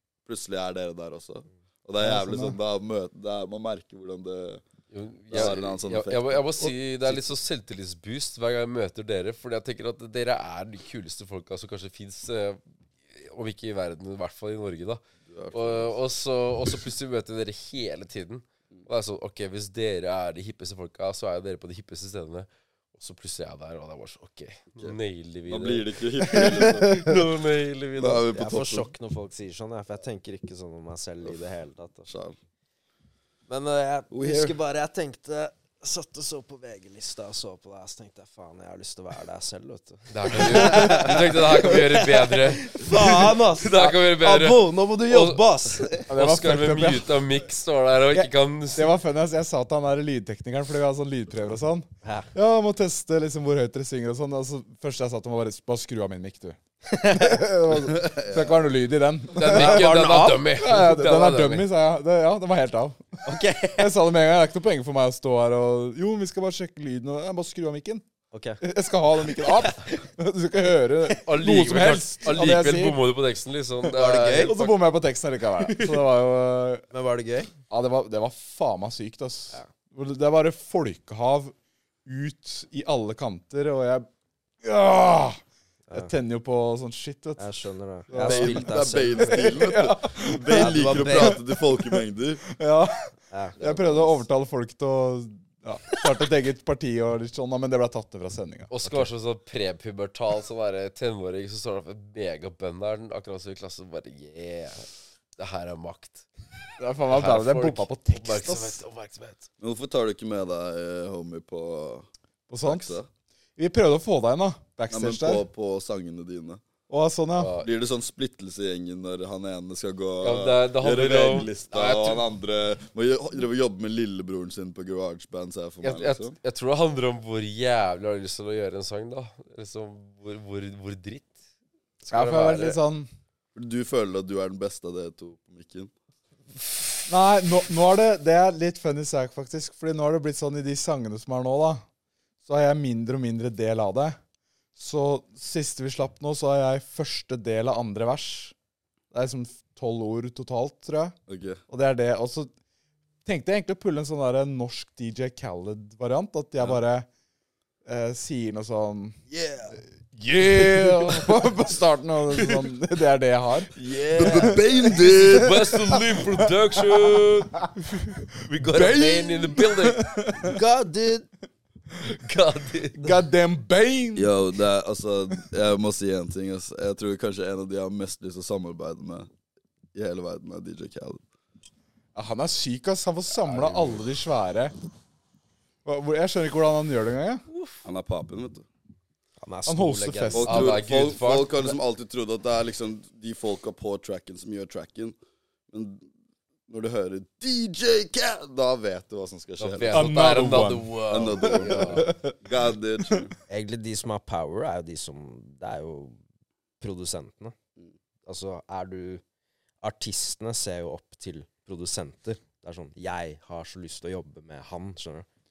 plutselig er dere der også. Og det er Ja, jævlig sånn, sånn, da møter, det er, man merker hvordan det... Jo, Da er det en annen sånn jeg, effekt. jeg, må, jeg må si det er litt sånn selvtillitsboost hver gang jeg møter dere. Fordi jeg tenker at dere er de kuleste folka som kanskje fins, eh, om ikke i verden, men i hvert fall i Norge, da. Og, og, så, og så plutselig møter jeg dere hele tiden. Og det er sånn, ok, Hvis dere er de hippeste folka, så er jo dere på de hippeste stedene. Og så plutselig er jeg der, og det er bare sånn OK, nå nailer vi Da det. blir det ikke hyggelig. liksom. Nå nailer vi Da det. er vi på Jeg får toppen. sjokk når folk sier sånn, ja, for jeg tenker ikke sånn om meg selv i det hele tatt. ass. Sjæl. Men eh, We jeg here. husker bare jeg tenkte jeg satt og så på VG-lista og så på deg, så tenkte jeg faen, jeg har lyst til å være der selv, vet du. Det her kan vi gjøre. Du tenkte det her kan vi gjøre bedre. Faen, ass! Det her kan vi gjøre bedre. Abo, nå må du jobbe, ass! det var Oskar med fucked up, ja. mute og mix står der og ikke kan Det var funny. ass. Jeg sa til han der lydteknikeren, fordi vi har sånn lydprøver og sånn. Hæ? Ja, må teste liksom hvor høyt dere synger og sånn. Altså, første jeg sa til ham, var bare, bare skru av min mic, du. Det var sånn, Skal ikke være noe lyd i den. Den mikken, den var dummy. Ja, ja, den er dummy, sa jeg. Det, ja, den var helt av. Ok, Jeg sa det med en gang. Det er ikke noe poeng for meg å stå her og Jo, vi skal bare sjekke lyden. Og, jeg bare skru av mikken. ok. Jeg skal ha den mikken av. Du skal ikke høre noe som Allikevel, helst av det jeg allikevel sier. bomma du på teksten, liksom. Det det er, gøy? Og så bommer jeg på teksten allikevel. Så det var jo eh, Men var det gøy? Ja, det var, det var faen meg sykt, ass. Det er bare folkehav ut i alle kanter, og jeg ja! Jeg tenner jo på sånn shit, vet du. Jeg skjønner det. Jeg Ja. har Det spilt deg er selv. Bane-stilen, vet du. Bane det var liker å Bane. prate til folkemengder. Ja, Ja. jeg prøvde å overtale folk til å Ja, Startet eget parti og litt sånn, da, men det ble tatt ned fra sendinga. Oskar var sånn sånn prepubertal, som være tenåring, så står han for megabønderen akkurat som i klassen. Bare yeah. Det her er makt. Det er faen meg Her bra, den folk. bomma på tekst, ass. Oppmerksomhet, oppmerksomhet. Men hvorfor tar du ikke med deg eh, homie på Og sånt. Aksa? Vi prøvde å få deg inn, da. Nei, men Backstage på, der. på sangene dine. Å, sånn, ja. Blir det sånn splittelse i gjengen når han ene skal gå Ja, men det- det handler gjøre om- VG-lista, Nei, jeg og tror- han andre må jo- drive og jobbe med lillebroren sin på garageband, ser jeg for Jeg, meg. jeg, liksom. jeg tror det handler om hvor jævlig har du lyst til å gjøre en sang, da. Liksom, hvor, hvor, hvor dritt. Ja, for jeg har vært litt sånn Du føler at du er den beste av dere to på mikken. sånn- Nei, nå, nå er det Det er litt funny sak, faktisk. Fordi nå har det blitt sånn i de sangene som er nå, da, så har jeg mindre og mindre del av det. Så siste vi slapp nå, så har jeg første del av andre vers. Det er liksom tolv ord totalt, tror jeg. Ok, Og det er det. Og så tenkte jeg egentlig å pulle en sånn der norsk DJ Khaled-variant. At jeg bare eh, sier noe sånn Yeah! Yeah! på på starten. Og sånn, det er det jeg har. Bandit! Vaseline production! We got a man in the building! God, dude! God damn. God damn bane! Yo, det er, altså, jeg må si én ting. ass. Jeg tror kanskje en av de jeg har mest lyst til å samarbeide med i hele verden, er DJ Khaled. Ja, han er syk, ass. Han får samla alle de svære. Hva- hvor- Jeg skjønner ikke hvordan han gjør det engang. jeg. Han er papen, vet du. Han, er Han hoster storlegende. fest. Folk, Ja, tror, det er folk, gudfar. folk har liksom alltid trodd at det er liksom de folka på tracken som gjør tracken. Men når du hører DJ Khaled, da vet du hva som skal Da vet skje. jeg at det er Another another one. one. Another one. God, dude. Egentlig de som har power, er jo de som Det er jo produsentene. Mm. Altså, er du Artistene ser jo opp til produsenter. Det er sånn Jeg har så lyst til å jobbe med han, skjønner